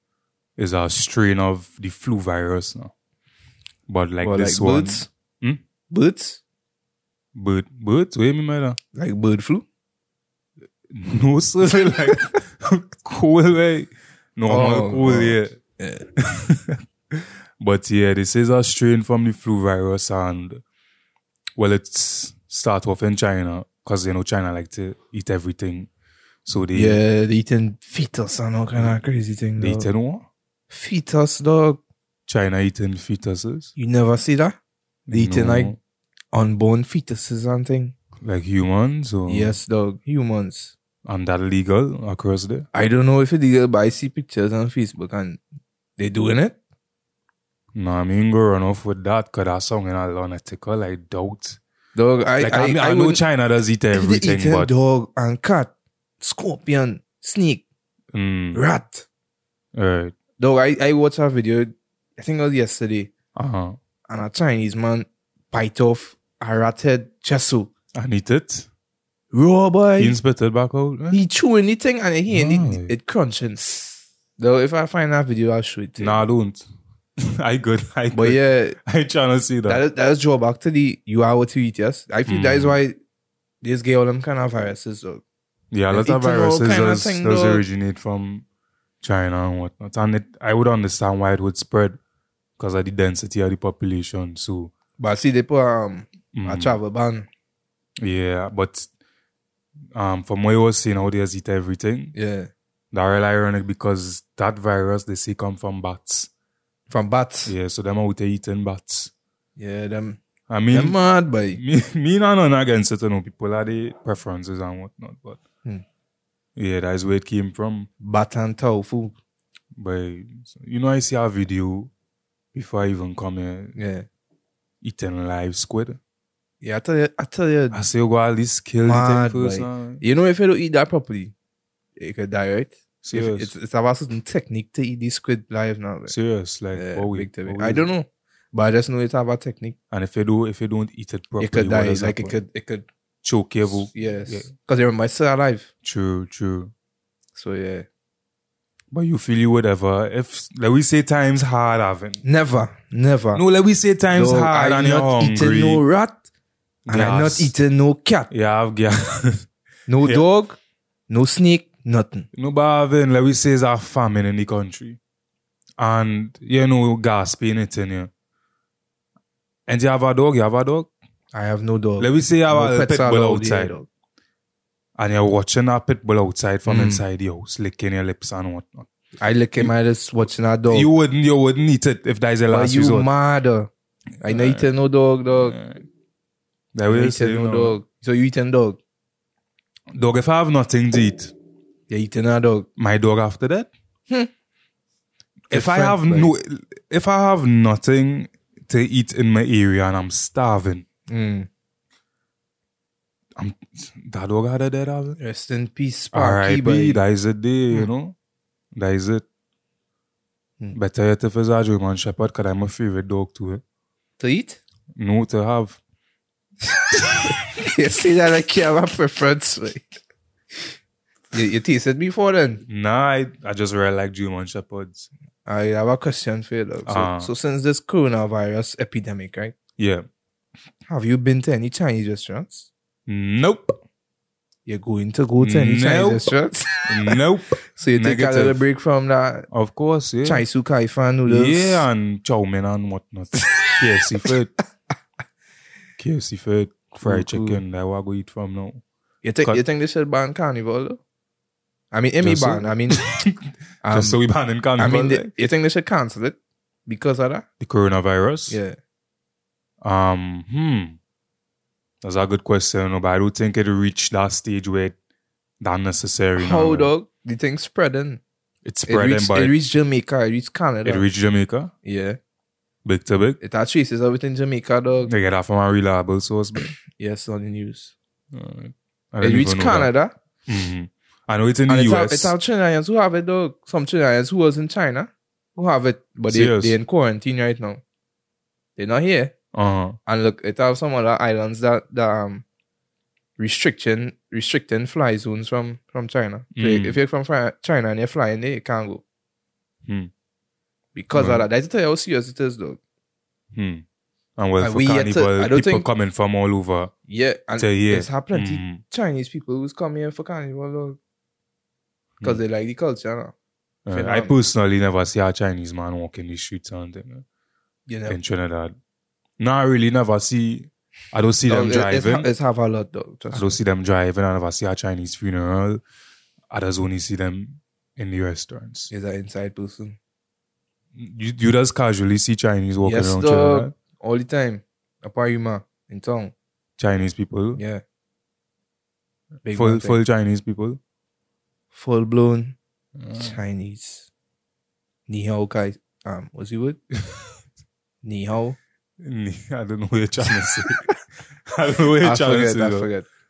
is a strain of the flu virus now. But like Or this like one, birds? Hmm? Birds? bird, birds. What do you mean by that? Like bird flu? No, sir. like cool, like normal Oh, cool, God. yeah. Yeah. But yeah, this is a strain from the flu virus, and well, it's start off in China because you know China like to eat everything, so they Yeah, they eating fetus and all kind of crazy thing. they Dog. eating what? fetus, dog. China eating fetuses. You never see that? They eating No, like unborn fetuses and thing. like humans, or Yes, dog. Humans. and that legal across there. I don't know if it legal, but I see pictures on Facebook and they doing it. No, I mean go run off with that because that's something I lunatical. I doubt. Dog, I Like I, I, mean, I, I, know wouldn't- China does eat if they everything, eating but dog and cat, scorpion, snake, mm, rat. right, Dog, I, I watched a video, I think it was yesterday, uh huh. and a Chinese man bite off a rat head just so. And eat it. Raw boy. He inspected back out. eh? He chewing the thing and he and Right. it, it crunching. Though if I find that video, I'll show it to you. Nah, I don't. I good. I good. But yeah, I trying to see that. that is, that is drawback to the you are what you eat, yes. I feel that is Mm. why this get all them kind of viruses though. yeah, a lot eating all of viruses kind of does, thing, does dog. originate from China and whatnot. And it, I would understand why it would spread because of the density of the population. So, But see they put um a mm, travel ban. yeah, but um, from what you was saying, how they just eat everything, Yeah. that real ironic because that virus they say come from bats. From bats. Yeah, Yeah, so them out there eating bats. them I them mean, mad by me, me not none against it, you know, people had their preferences and whatnot, but Hmm. yeah, that's where it came from. bat and tofu. But you know, I see a video before I even come here Yeah. eating live squid. Yeah, I tell you I tell you I say, go at least kill the Mad, thing first. boy. now." you know if you don't eat that properly, you could die, right? Serious. It's, it's about certain technique to eat these squid live now. Like, Serious. Like yeah, what we, big time. what we I do. don't know, but I just know it's about technique. And if you do if you don't eat it properly, it could what die, does like it happen? could, it could. choke you. boo. Yes, Yeah. because they're might still alive. True, true. So yeah, But you feel you whatever. If like we say times hard, having never, never. no, like we say times Dog, hard I and you're not hungry. eating no rat, and I'm not Gas. eating no cat, Yeah, I've gas. no Yeah. dog, no snake, nothing. no, but having like we say, is a famine in the country, and you know gas being it in you. And you have a dog, you have a dog. I have no dog. Let me say you have no a pets pit are bull allowed here, outside, dog. and you're watching a pit bull outside from Mm. inside the house, licking your lips and whatnot. I look at my just watching a dog. You wouldn't, you wouldn't eat it if that is the But last you resort. mad? uh. I not eating no dog, dog. That I will eating say, no you know, dog. So you eating dog? Dog, if I have nothing to eat, You eating a dog? my dog after that. if I Different, have like- no, if I have nothing to eat in my area and I'm starving, Mm. I'm that dog had a dead oven. Rest in peace, Sparky. R.I.P. boy. That is a day, you Hmm. know. That is it. Hmm. Better yet if it's a German Shepherd, cause I'm a favorite dog too. Eh? To eat? No to have. you say that like you have a preference. boy. you, you tasted before then. Nah, I, I just really like German Shepherds. I have a question for you, dog. So, Ah. so since this coronavirus epidemic, right? Yeah. Have you been to any Chinese restaurants? Nope. You're going to go to any Chinese Nope. restaurants? nope. so you take a little Negative. break from that Of course, yeah. Chinese Sukai fan noodles. Yeah, and chow mein and whatnot. KFC food. KFC food. Fried Cool, cool. chicken. That what I go eat from now. You think Cut. you think they should ban carnival? Though? I mean, Emmy Just so- ban. I mean, um, Just so we ban in I carnival. mean, eh? they, you think they should cancel it because of that? the coronavirus. Yeah, Um, hmm. That's a good question, no, but I don't think it reached that stage where it- that necessary. how no. dog the thing spreading? It's It spreading, reached, but it it, reached Jamaica. It reached Canada. reached Jamaica, yeah, big to big. it actually says everything Jamaica dog. They get that from a reliable source, but Yes, on the news. Alright. I It didn't reached even know that. Canada. Mhm. I know it's in And the it's how, US. it's how Trinidadians who have it dog. Some Trinidadians who was in China who have it, but they Serious? they in quarantine right now. They're not here. uh-huh. And look, it have some other islands that that um restriction restricting fly zones from from China. So Mm. if you're from Fri- China and you're flying there, you can't go. Mm. Because Right. of that. That's tell you how serious it is though. hmm. And well, And for we yet to- carnival, I don't people think- coming from all over Yeah. And to here. there's ha- plenty Mhm. Chinese people who's come here for carnival Because Mm. they like the culture. No? Uh, I phenomenon. personally never see a Chinese man walking the streets and thing. eh, You know. in Trinidad. No, I really never see. I don't see Dog, them it- it's, driving. ha- it's have a lot though. Trust I me. don't see them driving, and if I see a Chinese funeral, I just only see them in the restaurants. Is an inside person. You, you just casually see Chinese walking Yes, around dog. Trinidad. All the time. Aparima in town. Chinese people, Yeah. Big full man thing. full Chinese people. full blown Uh, Chinese. Ni hao kai. Um, what's the word? Ni hao. I don't know what you're trying to say. I don't know what you're I trying to forget. say. I though. forget.